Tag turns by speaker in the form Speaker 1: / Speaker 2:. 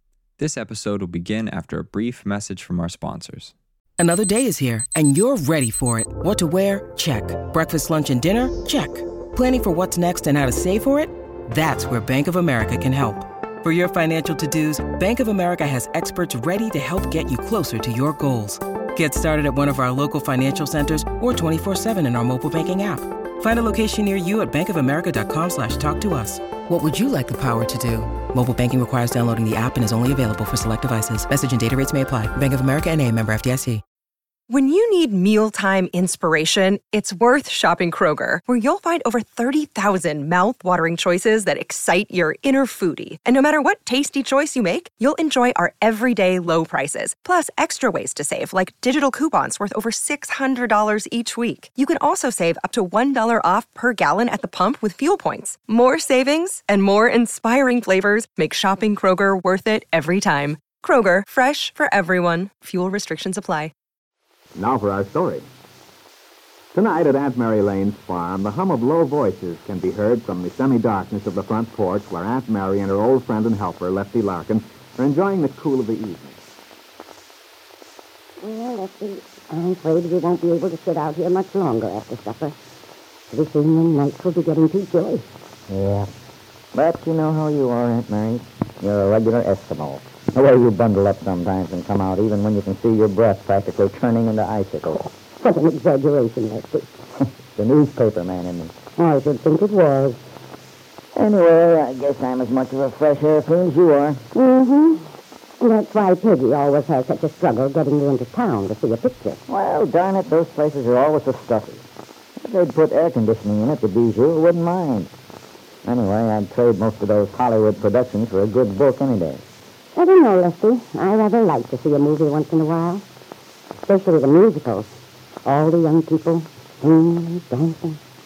Speaker 1: This episode will begin after a brief message from our sponsors.
Speaker 2: Another day is here, and you're ready for it. What to wear? Check. Breakfast, lunch, and dinner? Check. Planning for what's next and how to save for it? That's where Bank of America can help. For your financial to dos, Bank of America has experts ready to help get you closer to your goals. Get started at one of our local financial centers or 24-7 in our mobile banking app. Find a location near you at bankofamerica.com slash talk to us. What would you like the power to do? Mobile banking requires downloading the app and is only available for select devices. Message and data rates may apply. Bank of America and a member FDIC.
Speaker 3: When you need mealtime inspiration, it's worth shopping Kroger, where you'll find over 30,000 mouthwatering choices that excite your inner foodie. And no matter what tasty choice you make, you'll enjoy our everyday low prices, plus extra ways to save, like digital coupons worth over $600 each week. You can also save up to $1 off per gallon at the pump with fuel points. More savings and more inspiring flavors make shopping Kroger worth it every time. Kroger, fresh for everyone. Fuel restrictions apply.
Speaker 4: Now for our story. Tonight at Aunt Mary Lane's farm, the hum of low voices can be heard from the semi-darkness of the front porch where Aunt Mary and her old friend and helper, Lefty Larkin, are enjoying the cool of the evening.
Speaker 5: Well, Lefty, I'm afraid we won't be able to sit out here much longer after supper. This evening nights will be getting too chilly.
Speaker 6: Yeah. But you know how you are, Aunt Mary. You're a regular Eskimo. The way you bundle up sometimes and come out even when you can see your breath practically turning into icicles.
Speaker 5: What an exaggeration, Lefty.
Speaker 6: The newspaper man in me.
Speaker 5: I should think it was.
Speaker 6: Anyway, I guess I'm as much of a fresh air fiend as you are.
Speaker 5: Mm-hmm. That's why Peggy always has such a struggle getting you into town to see a picture.
Speaker 6: Well, darn it, those places are always so stuffy. If they'd put air conditioning in it, the Bijou wouldn't mind. Anyway, I'd trade most of those Hollywood productions for a good book any day.
Speaker 5: I don't know, Lefty. I rather like to see a movie once in a while, especially the musicals. All the young people Mm, singing, dancing.